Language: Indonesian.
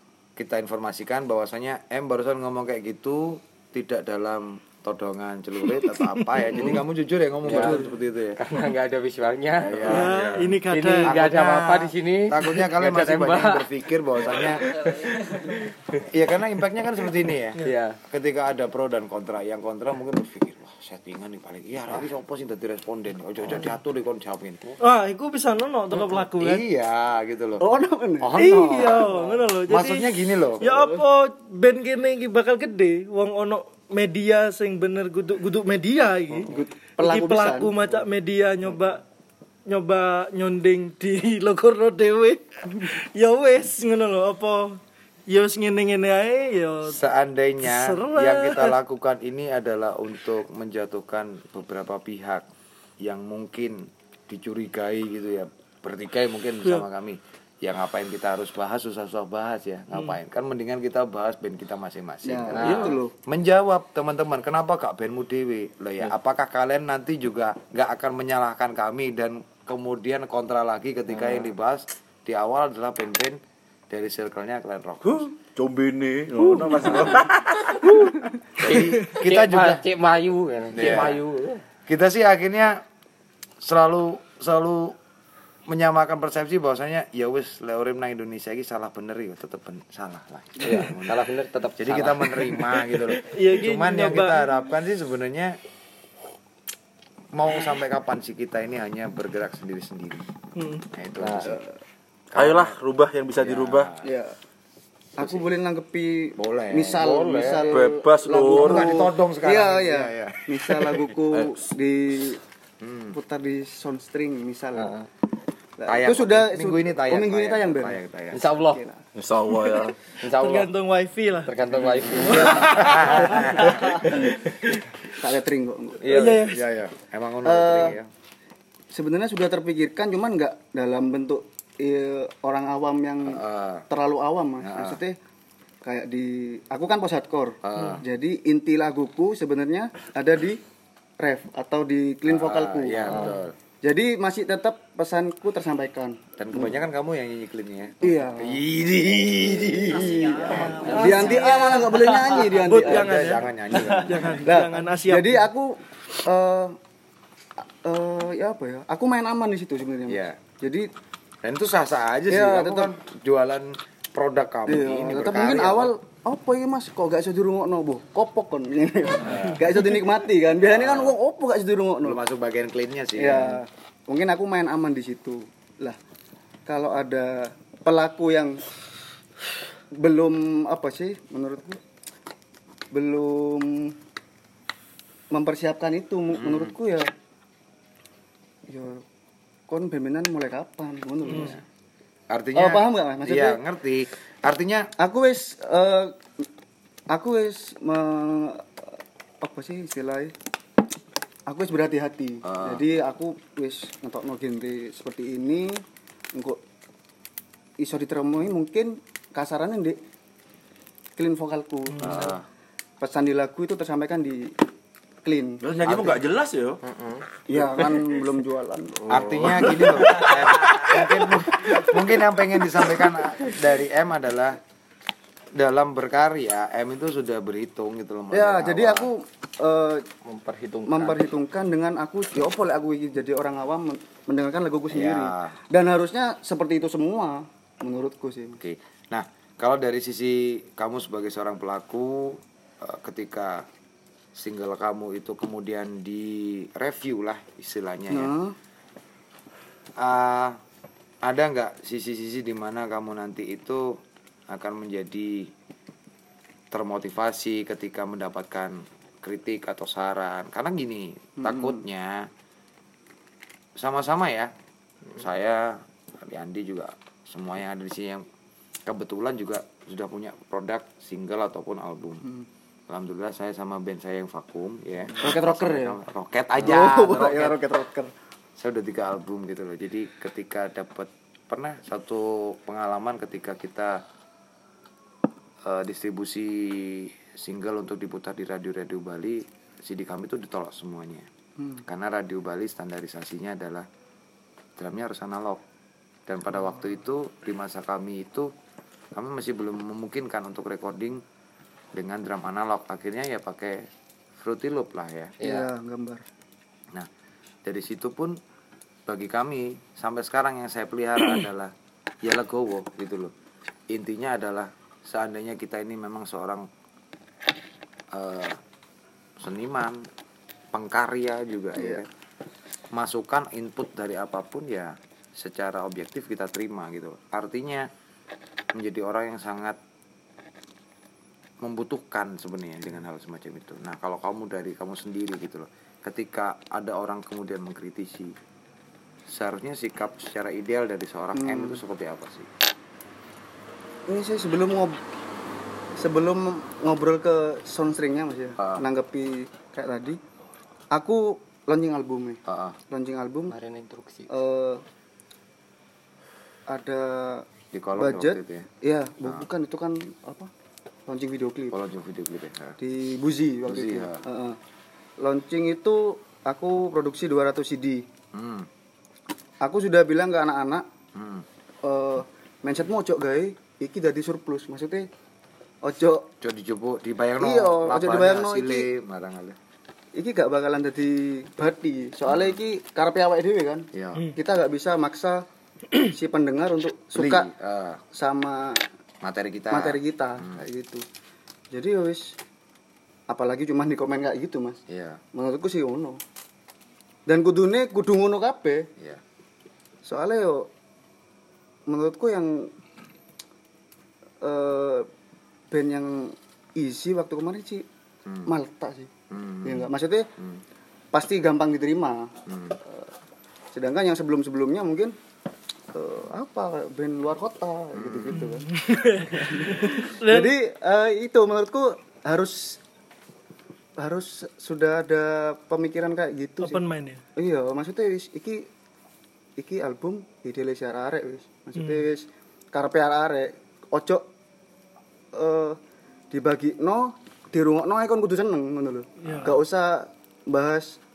kita informasikan bahwasanya M barusan ngomong kayak gitu tidak dalam todongan celurit atau apa ya. Jadi kamu jujur ya ngomong barusan seperti itu ya. karena nggak ada visualnya. Iya. Ya, ini Ini kada nggak ada apa-apa di sini. Takutnya kalian ada masih banyak yang tembak. berpikir bahwasanya Iya karena impactnya kan seperti ini ya. Iya. Ketika ada pro dan kontra, yang kontra mungkin berpikir wah settingan nih paling iya lagi sopo sih dadi responden. Ojo ojo diatur di kon jawab ini. Wah, iku bisa nono toko pelaku kan. Iya gitu loh. oh no, no. Oh, no. Iya, ngono. Jadi Maksudnya gini loh. Ya apa band kene iki bakal gede, wong ono media sing bener guduk-guduk media iki. pelaku Iki pelaku macak media nyoba nyoba nyonding di logorno dhewe. ya wis ngono lho apa ya wis ngene-ngene ae ya Seandainya Serah. yang kita lakukan ini adalah untuk menjatuhkan beberapa pihak yang mungkin dicurigai gitu ya, bertikai mungkin bersama kami. Ya ngapain kita harus bahas susah-susah bahas ya. Ngapain? Kan mendingan kita bahas band kita masing-masing. Ya, Nah, itu loh. menjawab teman-teman kenapa kak bandmu dewi loh ya apakah kalian nanti juga nggak akan menyalahkan kami dan kemudian kontra lagi ketika yang dibahas di awal adalah band-band dari circle-nya Clan Rock. Combe nih. Oh, nah, masih Jadi kita Cik juga Ma- Cik Mayu kan. Cik Iya. Mayu. kita sih akhirnya selalu selalu menyamakan persepsi bahwasanya ya wis leorim nang Indonesia ini salah bener ya tetep ben- salah lah Iya, salah bener tetap jadi kita menerima gitu loh Iya, gini, cuman yang nyoba. kita harapkan sih sebenarnya mau sampai kapan sih kita ini hanya bergerak sendiri-sendiri Hmm. nah, itu aja sih. Ayolah, rubah yang bisa dirubah. Ya. Aku boleh nanggepi Boleh, misal boleh. misal Bebas, Lur. Nggak ditodong sekarang. Iya, Iya, iya. iya. Misal laguku di putar di soundstring misal. Nah, Tayang. itu sudah minggu ini tayang Oh, minggu ini tayang, Ben. tayang, tayang. Insya Allah. Insya Allah ya. Insya Allah. Tergantung wifi lah. Tergantung wifi. Tak letring kok. Iya, Iya, iya, iya. Emang ngono Eh, ya. Sebenarnya sudah terpikirkan cuman nggak dalam bentuk eh, orang awam yang Ah. terlalu awam mas. Ah. Maksudnya kayak di aku kan post hardcore. Ah. Jadi inti laguku sebenarnya ada di ref atau di clean vokalku. Iya, betul. Jadi masih tetap pesanku tersampaikan. Dan kebanyakan kamu yang nyanyi clean-nya. Iya. Ini. Di anti A malah nggak boleh nyanyi di anti Bud, A. jangan ya. Jangan nyanyi. kan. Jangan Nah, jangan Asia. Jadi aku eh eh, ya apa ya? Aku main aman di situ sebenarnya. Iya. Jadi Dan itu sah-sah aja sih. Iya, tetap. kan jualan produk kamu Iya, ini tetap mungkin awal apa ya mas? Kok gak bisa dirungokno bu? Kopok kan gak bisa dinikmati kan? Biasanya kan wong opo gak bisa dirungokno? Belum masuk bagian clean-nya sih. ya mungkin aku main aman di situ. Lah kalau ada pelaku yang belum apa sih menurutku? Belum mempersiapkan itu mu- menurutku ya ya kon bemenan mulai kapan? Ngono lho, Mas. Artinya Oh, paham nggak, Mas? Maksudnya- Iya, ngerti. Artinya aku wis eh, aku wis me- apa sih istilahnya aku wis berhati-hati Ah. jadi aku wis ngetokno genre seperti ini engko iso diteremui mungkin kasarannya di clean vokalku Misal Ah. pesan di lagu itu tersampaikan di clean Terus nyanyi nggak jelas ya. ya kan belum jualan Artinya gini loh. Mungkin mungkin yang pengen disampaikan dari M adalah dalam berkarya M itu sudah berhitung gitu loh. Mas, ya jadi awal. aku eh, Memperhitungkan. memperhitungkan dengan aku ya opo lek aku jadi orang awam men- mendengarkan laguku sendiri Ya. dan harusnya seperti itu semua menurutku sih Oke. Nah, kalau dari sisi kamu sebagai seorang pelaku eh, ketika single kamu itu kemudian di review lah istilahnya ya. Ah, ada nggak sisi-sisi di mana kamu nanti itu akan menjadi termotivasi ketika mendapatkan kritik atau saran? Karena gini takutnya sama-sama ya saya Andi juga semua yang ada di sini yang kebetulan juga sudah punya produk single ataupun album alhamdulillah saya sama band saya yang vakum ya. Rocket Rocker ya? roket aja oh, Rocket ya rocket rocker. Saya udah tiga album gitu loh. Jadi ketika dapat pernah satu pengalaman ketika kita eh, distribusi single untuk diputar di radio-radio Bali CD kami tuh ditolak semuanya. Karena radio Bali standarisasinya adalah drumnya harus analog. Dan pada waktu itu di masa kami itu kami masih belum memungkinkan untuk recording dengan drum analog akhirnya ya pakai Fruity Loop lah ya iya gambar Nah, dari situ pun bagi kami sampai sekarang yang saya pelihara adalah ya legowo gitu loh. Intinya adalah seandainya kita ini memang seorang eh, seniman, pengkarya juga ya. Masukan input dari apa pun ya secara objektif kita terima gitu. loh. Artinya menjadi orang yang sangat membutuhkan sebenarnya dengan hal semacam itu. Nah, kalau kamu dari kamu sendiri gitu loh. Ketika ada orang kemudian mengkritisi, seharusnya sikap secara ideal dari seorang M itu seperti apa sih? ini sih sebelum ngob sebelum ngobrol ke soundstringnya mas ya Ah. nanggepi kayak tadi aku launching album nih ah. launching album Kemarin instruksi. eh ada Di kolom budget waktu itu ya? iya bu- bukan itu kan apa launching video klip Kalau jauh video klip ya. di Buzi waktu Buzi, itu ya. Heeh. launching itu aku produksi 200 CD Hmm. aku sudah bilang ke anak-anak Hmm. eh mindsetmu ojo gawe iki dadi surplus maksudnya ojo Coba dijupuk dibayangno Iya, labanya, dibayangno hasilnya, iki. barang ada. iki gak bakalan jadi bati soalnya iki karepe awake dhewe kan Iya. kita gak bisa maksa si pendengar untuk Beli, suka eh, sama materi kita. materi kita Hmm. kayak gitu jadi ya wis apalagi cuma di komen kayak gitu mas Iya, menurutku sih ngono dan kudune kudu ngono kabeh iya. soalnya yo menurutku yang eh band yang isi waktu kemarin sih Hmm. Malta sih Hmm. ya enggak maksudnya Hmm. pasti gampang diterima Hmm. sedangkan yang sebelum sebelumnya mungkin eh, apa band luar kota gitu gitu kan jadi eh, itu menurutku harus harus sudah ada pemikiran kayak gitu sih. Open mind ya? Iya maksudnya wis iki iki album ide secara arek wis. Maksudnya wis karepe arek ojo eh dibagi no dirungokno ae kon kudu seneng ngono lho. Gak usah bahas